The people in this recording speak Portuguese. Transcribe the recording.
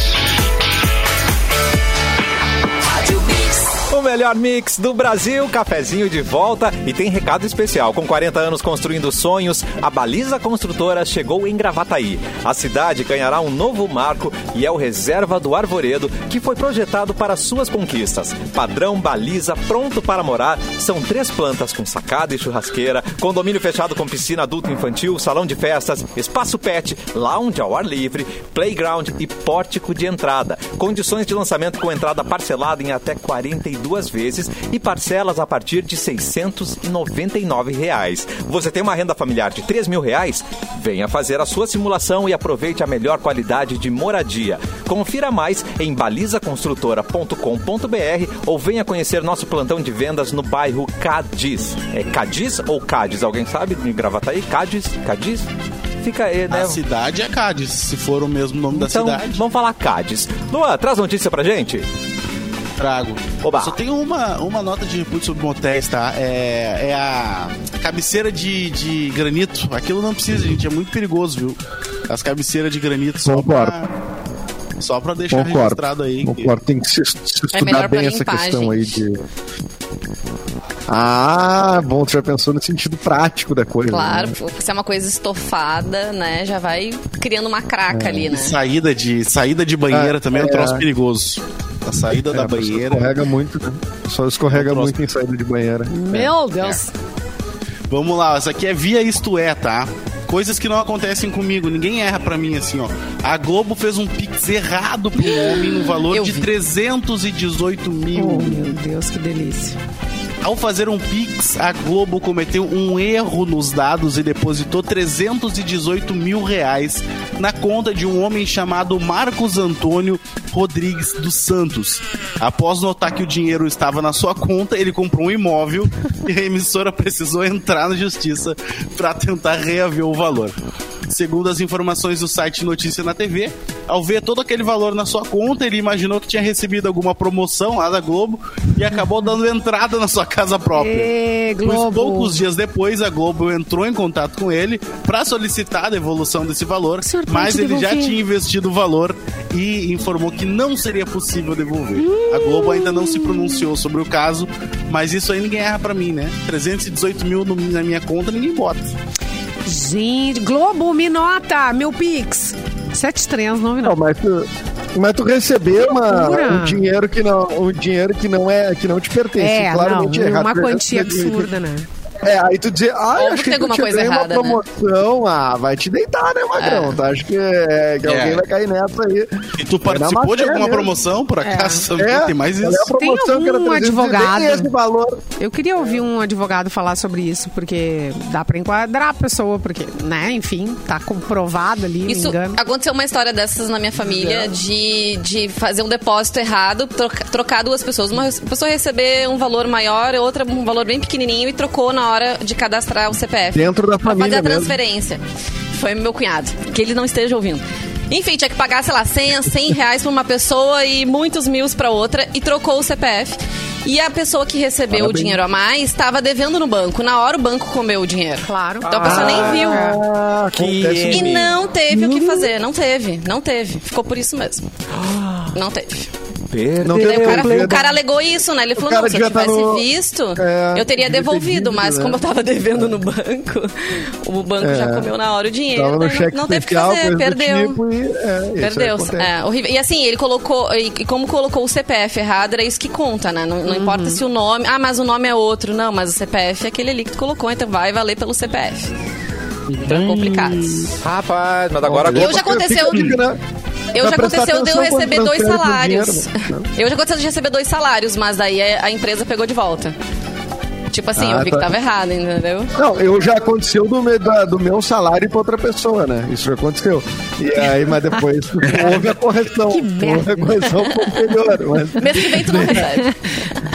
O melhor mix do Brasil, cafezinho de volta e tem recado especial. Com 40 anos construindo sonhos, a Baliza Construtora chegou em Gravataí. A cidade ganhará um novo marco e é o Reserva do Arvoredo, que foi projetado para suas conquistas. Padrão Baliza pronto para morar, são três plantas com sacada e churrasqueira, condomínio fechado com piscina adulto e infantil, salão de festas, espaço pet, lounge ao ar livre, playground e pórtico de entrada. Condições de lançamento com entrada parcelada em até 42 10 vezes e parcelas a partir de R$ 699. Reais. Você tem uma renda familiar de R$ 3 mil? Reais? Venha fazer a sua simulação e aproveite a melhor qualidade de moradia. Confira mais em balizaconstrutora.com.br ou venha conhecer nosso plantão de vendas no bairro Cadiz. É Cadiz ou Cádiz? Alguém sabe? Me gravata aí. Cádiz? Cadiz? Fica aí, né? A cidade é Cádiz, se for o mesmo nome Então, da cidade. vamos falar Cádiz. Luan, traz notícia pra gente? Trago. Oba. Só tem uma, uma nota de repúdio sobre motéis, tá? É, é a cabeceira de, de granito. Aquilo não precisa, gente. É muito perigoso, viu? As cabeceiras de granito só Concordo. pra, só pra deixar registrado Concordo. aí. que- Concordo. Tem que se, se estudar É melhor pra bem essa limpar, questão aí gente. de. Ah, bom, tu já pensou no sentido prático da coisa. Claro, né? pô, se é uma coisa estofada, né? Já vai criando uma craca É. ali, né? Saída de, saída de banheira Ah, também é um é. troço perigoso. A saída É, da a pessoa banheira. Escorrega muito, né? Só escorrega Outro É. muito em saída de banheira. Meu É. Deus. Vamos lá, essa aqui é via isto é, tá? Coisas que não acontecem comigo, ninguém erra pra mim assim, ó. A Globo fez um pix errado pro homem no valor Eu de vi. 318 mil. Oh, meu Deus, que delícia. Ao fazer um Pix, a Globo cometeu um erro nos dados e depositou 318 mil reais na conta de um homem chamado Marcos Antônio Rodrigues dos Santos. Após notar que o dinheiro estava na sua conta, ele comprou um imóvel e a emissora precisou entrar na justiça para tentar reaver o valor. Segundo as informações do site Notícia na TV, ao ver todo aquele valor na sua conta, ele imaginou que tinha recebido alguma promoção lá da Globo e acabou dando entrada na sua casa própria. Ê, Uns Globo. poucos dias depois, a Globo entrou em contato com ele para solicitar a devolução desse valor, senhor pode mas ele já devolver? tinha investido o valor e informou que não seria possível devolver. A Globo ainda não se pronunciou sobre o caso, mas isso aí ninguém erra pra mim, né? 318 mil no- na minha conta, ninguém bota. Gente, Globo, me nota, meu Pix. 7399. Não, mas tu, mas tu receber uma, loucura. um dinheiro que não, um dinheiro que não é que não te pertence, É, não, claramente errado. uma né? quantia Tu- tu- tu- absurda, né? É, aí tu dizer, ah, Ou tem acho que eu alguma te coisa dei uma errada, né? promoção, ah, vai te deitar, né, magrão? Tá? Acho que, é, que É. alguém vai cair nessa aí. E tu participou de matéria alguma mesmo. promoção, por acaso? também Tem mais ela isso. É a promoção Tem que era algum 300 e nem advogado? esse valor. Eu queria ouvir um advogado falar sobre isso, porque dá pra enquadrar a pessoa, porque, né, enfim, tá comprovado ali o Isso engano. aconteceu uma história dessas na minha família de, de fazer um depósito errado, troca- trocar duas pessoas. Uma pessoa receber um valor maior, outra um valor bem pequenininho e trocou na hora de cadastrar um o CPF. Dentro da pra fazer família a mesmo. transferência. Foi meu cunhado, que ele não esteja ouvindo. Enfim, tinha que pagar, sei lá, 100, 100 reais pra uma pessoa e muitos mil pra outra e trocou o CPF. E a pessoa que recebeu o dinheiro a mais estava devendo no banco. Na hora o banco comeu o dinheiro. Claro. Então a pessoa nem viu. Ah, acontece E Ele- não teve Hum. o que fazer, não teve, não teve. Ficou por isso mesmo. Não teve. Não Daí teve o, cara, problema. o cara alegou isso, né? Ele falou: cara não, se eu devia tá tivesse no- visto, É, eu teria devia ter devolvido, dívida, mas né? como eu tava devendo no banco, o banco É. já comeu na hora o dinheiro, Tava no daí cheque não, não teve o que especial, fazer, coisa perdeu. do tipo, e, é, isso aí Perdeu, acontece. é, horrível. E assim, ele colocou, e e como colocou o CPF errado, era isso que conta, né? Não, não Uhum. importa se o nome, ah, mas o nome é outro. Não, mas o CPF é aquele ali que tu colocou, então vai valer pelo CPF. Então é complicado. Rapaz, mas agora a Eu Globo... já aconteceu- Fica a dica, né? Eu Pra já prestar aconteceu de eu atenção quando receber dois transfere o salários. dinheiro, né? Eu já aconteceu de receber dois salários, mas daí a a empresa pegou de volta. Tipo assim, Ah, eu vi que tá. tava errado, entendeu? Não, eu já aconteceu do meu, da- do meu salário pra outra pessoa, né? Isso já aconteceu. E aí, mas depois houve a correção. Que merda. Houve a correção posterior. Mas Mesmo que vem, tu não recebe.